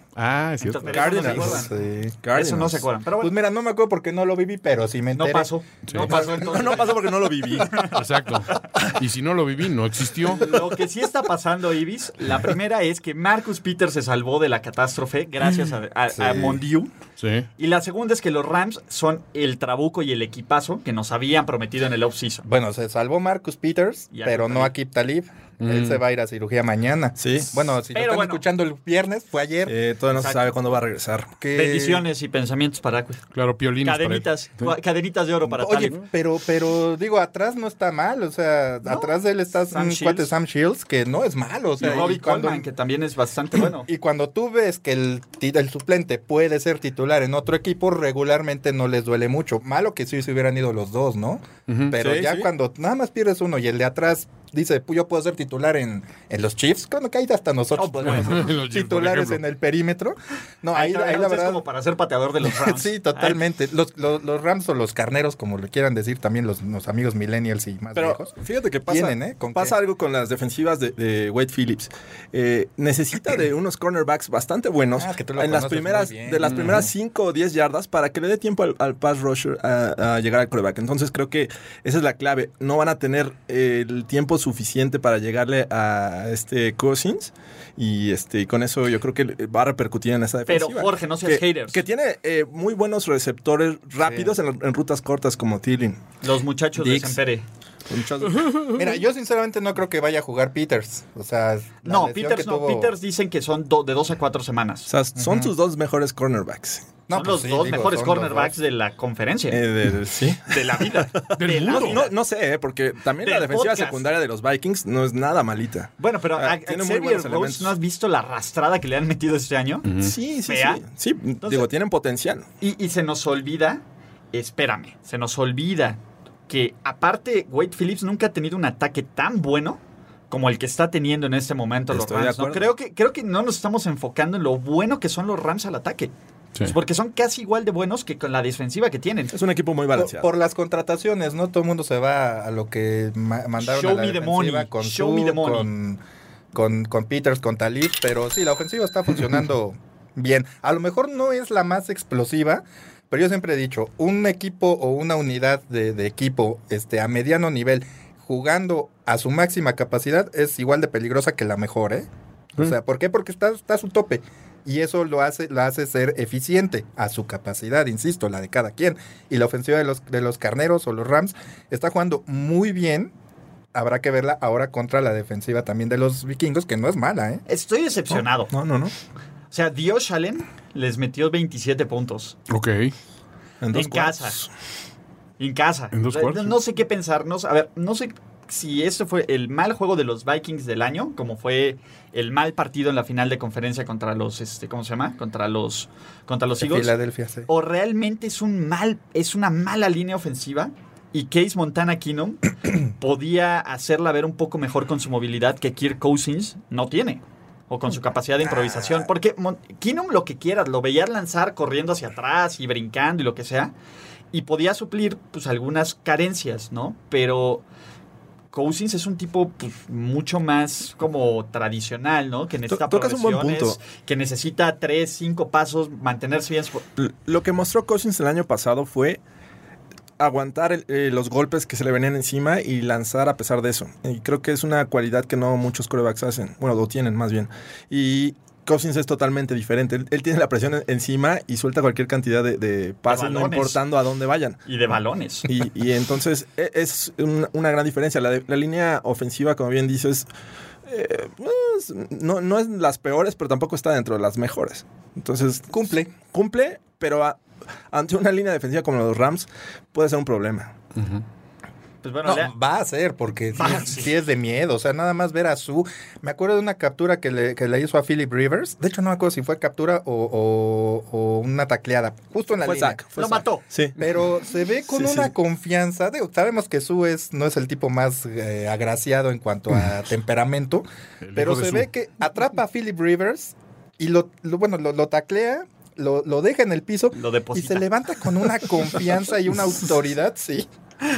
Ah, es cierto. Entonces, pero eso no se Cardinals. acuerdan. Sí. Eso no se acuerdan. Pero Pues bueno, mira, no me acuerdo porque no lo viví, pero Pues, sí me no enteré. pasó. No pasó entonces. No pasa porque no lo viví. Exacto. Y si no lo viví, no existió. Lo que sí está pasando, Ibis, la primera es que Marcus Peters se salvó de la catástrofe gracias a, a- a Mondiu. Sí. Y la segunda es que los Rams son el trabuco y el equipazo que nos habían prometido en el offseason. Bueno, se salvó Marcus Peters, Y Akib pero no Talib. a Kip Talib. Él Mm. se va a ir a cirugía mañana. Sí. Bueno, si lo Pero están bueno. escuchando el viernes, fue ayer. Eh, todavía no se sabe cuándo va a regresar. que- Bendiciones y pensamientos para Claro, piolinas. para él. cadenitas, cua- cadenitas de oro para Oye, Talib. pero, pero digo, atrás no está mal. O sea, atrás de él está Sam un Shields. cuate Sam Shields, que no es malo. O Y sea, y Robbie cuando- Coleman, que también es bastante bueno. Y cuando tú ves que el, ti- el suplente puede ser titular en otro equipo, regularmente no les duele mucho. Malo que sí se hubieran ido los dos, ¿no? Pero Sí, ya sí. cuando nada más pierdes uno y el de atrás dice, "Pues yo puedo ser titular en, en los Chiefs, cuando caída hasta nosotros Oh, pues, podemos ser En los Chiefs, por titulares ejemplo. en el perímetro. No, ahí, Ay, ahí la Rams Es verdad... como para ser pateador de los Rams. Sí, totalmente. Los, los, los Rams o los carneros, como le quieran decir también los, los amigos millennials y más Pero viejos. fíjate que pasa, Tienen, ¿eh? ¿Con pasa qué? algo con las defensivas de, de Wade Phillips. Eh, necesita de unos cornerbacks bastante buenos Ah, que tú lo en las conoces primeras, muy bien. de las primeras 5 o 10 yardas para que le dé tiempo al, al pass rusher a, a llegar al coreback. Entonces creo que esa es la clave. No van a tener eh, el tiempo suficiente para llegarle a este Cousins. Y este y con eso yo creo que le- va a repercutir en esa Pero, defensiva. Jorge, no seas que, haters. que tiene eh, muy buenos receptores rápidos en, en rutas cortas como Tilling. Los muchachos de Dix. Sempere. Mira, yo sinceramente no creo que vaya a jugar Peters. O sea, la No, lesión Peters que no. tuvo- Peters dicen que son do- de dos a cuatro O semanas. sea, son tus dos mejores cornerbacks. No, son pues los sí, dos digo, mejores son los cornerbacks dos. de la conferencia. Eh, de- de- sí. de la vida. Del De la mundo. vida. No, no sé, eh, porque también la Del defensiva podcast. secundaria de los Vikings no es nada malita. Bueno, pero Ah, a, a tiene muy Xavier buenos Rhodes, elementos. ¿no has visto la arrastrada que le han metido este año? Sí, sí, Fea. sí. Sí, digo, tienen potencial. Y, y se nos olvida, espérame, se nos olvida que aparte Wade Phillips nunca ha tenido un ataque tan bueno como el que está teniendo en este momento los Estoy de Rams. ¿no? acuerdo. Creo, que, creo que no nos estamos enfocando en lo bueno que son los Rams al ataque. Sí. Pues porque son casi igual de buenos que con la defensiva que tienen. Es un equipo muy Por, balanceado. por las contrataciones, ¿no? Todo el mundo se va a lo que ma- mandaron Show a la me the defensiva money, con show Su, me the money. Con, con, con Peters, con Talib, pero sí, la ofensiva está funcionando bien. A lo mejor no es la más explosiva, pero yo siempre he dicho, un equipo o una unidad de, de equipo este, a mediano nivel jugando a su máxima capacidad es igual de peligrosa que la mejor, ¿eh? O sea, ¿por qué? Porque está, está a su tope. y eso lo hace, la hace ser eficiente a su capacidad, insisto, la de cada quien. Y la ofensiva de los, de los carneros o los Rams está jugando muy bien. Habrá que verla ahora contra la defensiva también de los vikingos, que no es mala, ¿eh? Estoy decepcionado. No, no, no. O sea, Dios Allen les metió 27 puntos. Ok. En, dos cuartos. casa. En casa. En dos No- cuartos. No sé qué pensar. No, sé- a ver, no sé si este fue el mal juego de los Vikings del año, como fue el mal partido en la final de conferencia contra los, este, ¿cómo se llama? Contra los, contra los De Eagles. Filadelfia, sí. O realmente es un mal, es una mala línea ofensiva. Y Case Montana Keenum podía hacerla ver un poco mejor con su movilidad que Kirk Cousins no tiene. O con su capacidad de Ah. improvisación. Porque Mon- Keenum lo que quieras, lo veías lanzar corriendo hacia atrás y brincando y lo que sea. Y podía suplir pues algunas carencias, ¿no? Pero Cousins es un tipo pues, mucho más como tradicional, ¿no? Que necesita tocas un buen progresiones, punto. Que necesita tres, cinco pasos, mantenerse bien. su- L- Lo que mostró Cousins el año pasado fue aguantar el- eh, los golpes que se le venían encima y lanzar a pesar de eso. Y creo que es una cualidad que no muchos corebacks hacen. Bueno, lo tienen más bien. Y Cousins es totalmente diferente. Él, él tiene la presión en- encima y suelta cualquier cantidad de, de pases, no balones. importando a dónde vayan. Y de balones. Y, y entonces e- es un- una gran diferencia. La, de- la línea ofensiva, como bien dices, eh, pues, no, no es las peores, pero tampoco está dentro de las mejores. Entonces, Cumple. cumple, pero a- ante una línea defensiva como los Rams puede ser un problema. Pues bueno, No, Lea- va a ser, porque sí, Va, es- sí. sí es de miedo. O sea, nada más ver a su. Me acuerdo de una captura que le, que le hizo a Philip Rivers. De hecho, no me acuerdo si fue captura o, o- o una tacleada. Justo en la Fue línea. sack, fue Lo sack. mató. Sí. Pero se ve con Sí, sí. una confianza. Digo, sabemos que Su es, no es el tipo más eh, agraciado en cuanto a temperamento. hijo pero de se Su. ve que atrapa a Philip Rivers y lo, lo- bueno, lo, lo taclea. Lo, lo deja en el piso Lo y deposita. se levanta con una confianza y una autoridad, sí.